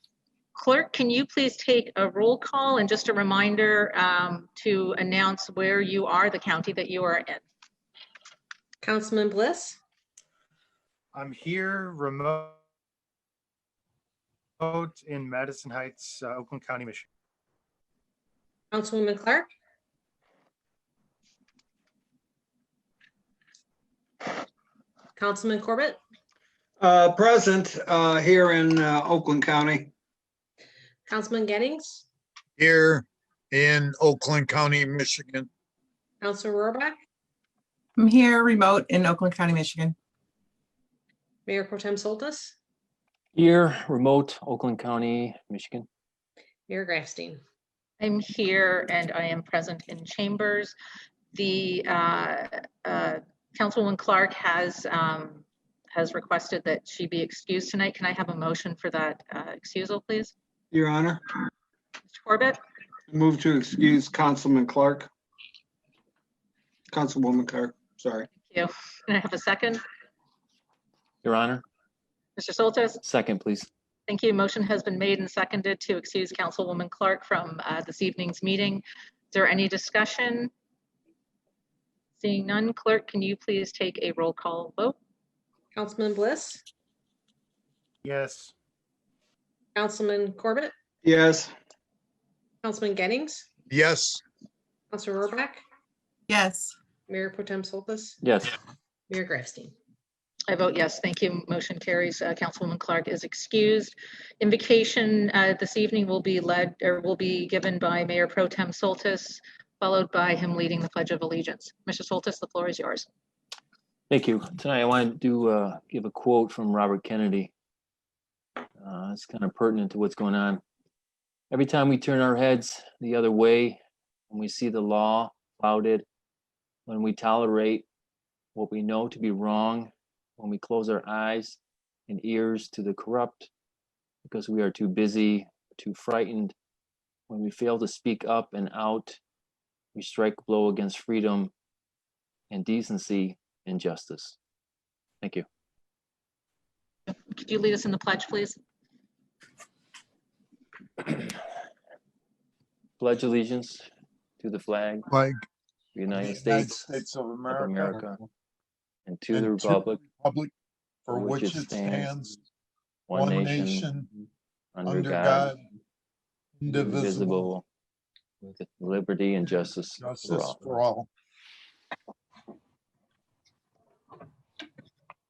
Clerk, can you please take a roll call and just a reminder um, to announce where you are, the county that you are in? Councilman Bliss, I'm here remote remote in Madison Heights, uh, Oakland County, Michigan. Councilwoman Clark, Councilman Corbett, Uh, Present uh, here in uh, Oakland County. Councilman Gettings, here in Oakland County, Michigan. Councilor Rohrbach, I'm here remote in Oakland County, Michigan. Mayor Pro Tem Soltis, Here, remote Oakland County, Michigan. Mayor Grafstein. I'm here and I am present in chambers. The uh, uh, Councilwoman Clark has, um, has requested that she be excused tonight. Can I have a motion for that uh, excusal, please? Your Honor, Mr. Corbett, move to excuse Councilman Clark. Councilwoman Clark, sorry. can I have a second? Your Honor, Mr. Soltis, second, please. thank you. Motion has been made and seconded to excuse Councilwoman Clark from uh, this evening's meeting. Is there any discussion? Seeing none, clerk, can you please take a roll call vote? Councilman Bliss, Yes, Councilman Corbett, Yes, Councilman Gettings, Yes, Councilor Rohrbach, Yes, Mayor Pro Tem Soltis, Yes, Mayor Grafstein. I vote yes, thank you. Motion carries. Uh, Councilwoman Clark is excused. Invocation uh, this evening will be led, or will be given by Mayor Pro Tem Soltis, followed by him leading the Pledge of Allegiance. Mr. Soltis, the floor is yours. thank you. Tonight, I wanted to uh, give a quote from Robert Kennedy. Uh, It's kind of pertinent to what's going on. Every time we turn our heads the other way, and we see the law flouted, when we tolerate what we know to be wrong, when we close our eyes and ears to the corrupt, because we are too busy, too frightened, when we fail to speak up and out, we strike a blow against freedom and decency and justice. Thank you. Could you lead us in the pledge, please? Pledge allegiance to the flag, of like the United States of of America, and to the republic, Public for which it stands, one nation, under God, indivisible, with liberty and justice for Justice all. for all.